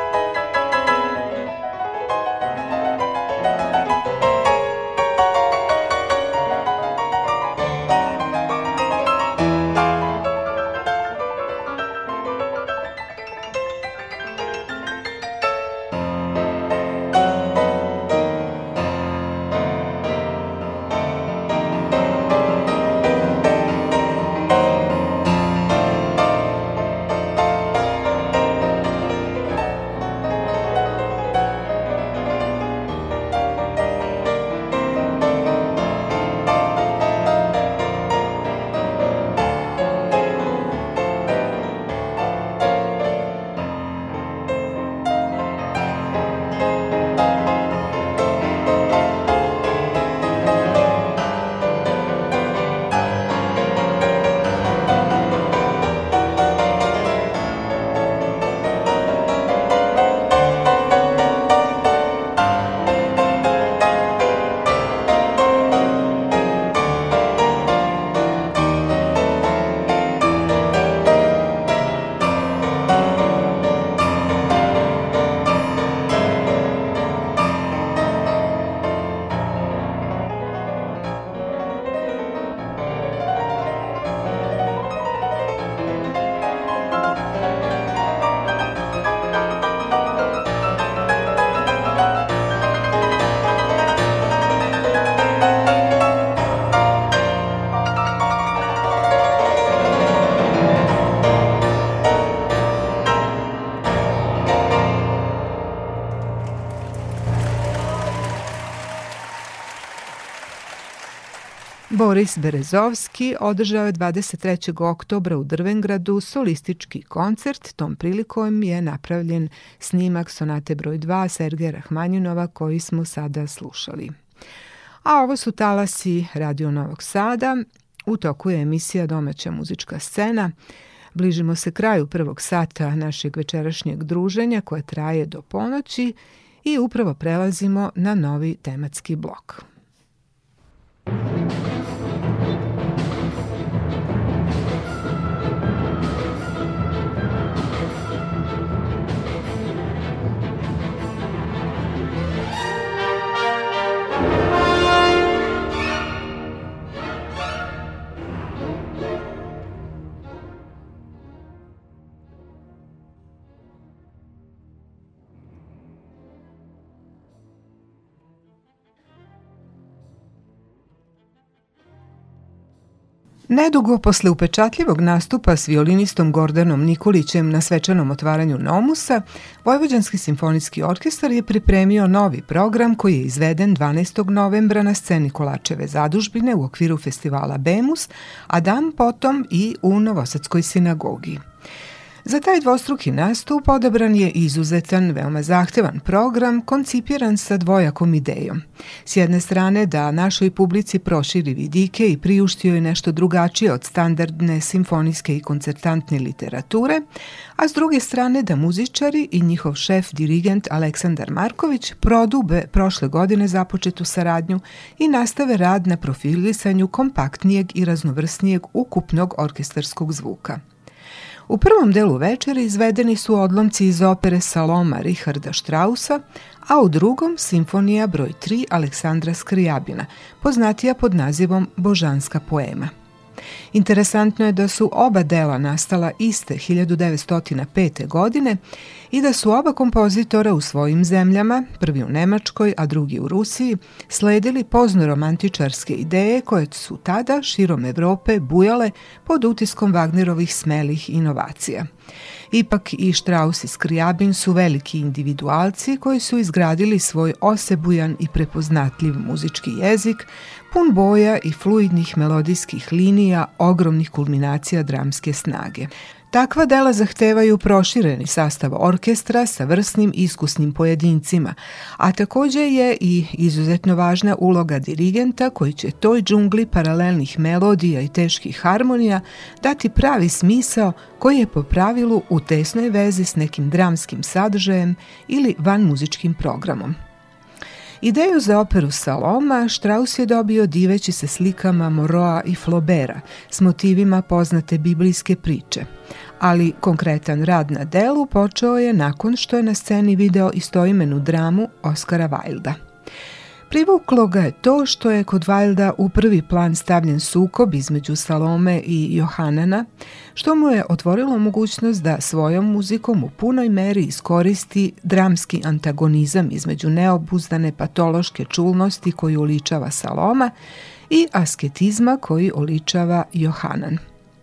Boris Berezovski održao je 23. oktobra u Drvengradu solistički koncert. Tom prilikom je napravljen snimak sonate broj 2 Sergeja Rahmanjinova koji smo sada slušali. A ovo su talasi Radio Novog Sada. U toku je emisija Domaća muzička scena. Bližimo se kraju prvog sata našeg večerašnjeg druženja koje traje do ponoći i upravo prelazimo na novi tematski blok. Nedugo posle upečatljivog nastupa s violinistom Gordanom Nikolićem na svečanom otvaranju Nomusa, Vojvođanski simfonijski orkestar je pripremio novi program koji je izveden 12. novembra na sceni Kolačeve zadužbine u okviru festivala Bemus, a dan potom i u Novosadskoj sinagogi. Za taj dvostruki nastup odabran je izuzetan, veoma zahtevan program koncipiran sa dvojakom idejom. S jedne strane da našoj publici proširi vidike i priuštio je nešto drugačije od standardne simfonijske i koncertantne literature, a s druge strane da muzičari i njihov šef dirigent Aleksandar Marković prodube prošle godine započetu saradnju i nastave rad na profilisanju kompaktnijeg i raznovrsnijeg ukupnog orkestarskog zvuka. U prvom delu večeri izvedeni su odlomci iz opere Saloma Richarda Strausa, a u drugom simfonija broj 3 Aleksandra Skrijabina, poznatija pod nazivom Božanska poema. Interesantno je da su oba dela nastala iste 1905. godine i da su oba kompozitora u svojim zemljama, prvi u Nemačkoj, a drugi u Rusiji, sledili poznoromantičarske ideje koje su tada širom Evrope bujale pod utiskom Wagnerovih smelih inovacija. Ipak i Strauss i Skrijabin su veliki individualci koji su izgradili svoj osebujan i prepoznatljiv muzički jezik, pun boja i fluidnih melodijskih linija, ogromnih kulminacija dramske snage. Takva dela zahtevaju prošireni sastav orkestra sa vrsnim iskusnim pojedincima, a takođe je i izuzetno važna uloga dirigenta koji će toj džungli paralelnih melodija i teških harmonija dati pravi smisao koji je po pravilu u tesnoj vezi s nekim dramskim sadržajem ili van muzičkim programom. Ideju za operu Saloma Strauss je dobio diveći se slikama Moroa i Flobera s motivima poznate biblijske priče, ali konkretan rad na delu počeo je nakon što je na sceni video istoimenu dramu Oskara Wilda. Privuklo ga je to što je kod Wilda u prvi plan stavljen sukob između Salome i Johanana, što mu je otvorilo mogućnost da svojom muzikom u punoj meri iskoristi dramski antagonizam između neobuzdane patološke čulnosti koju uličava Saloma i asketizma koji oličava Johanan.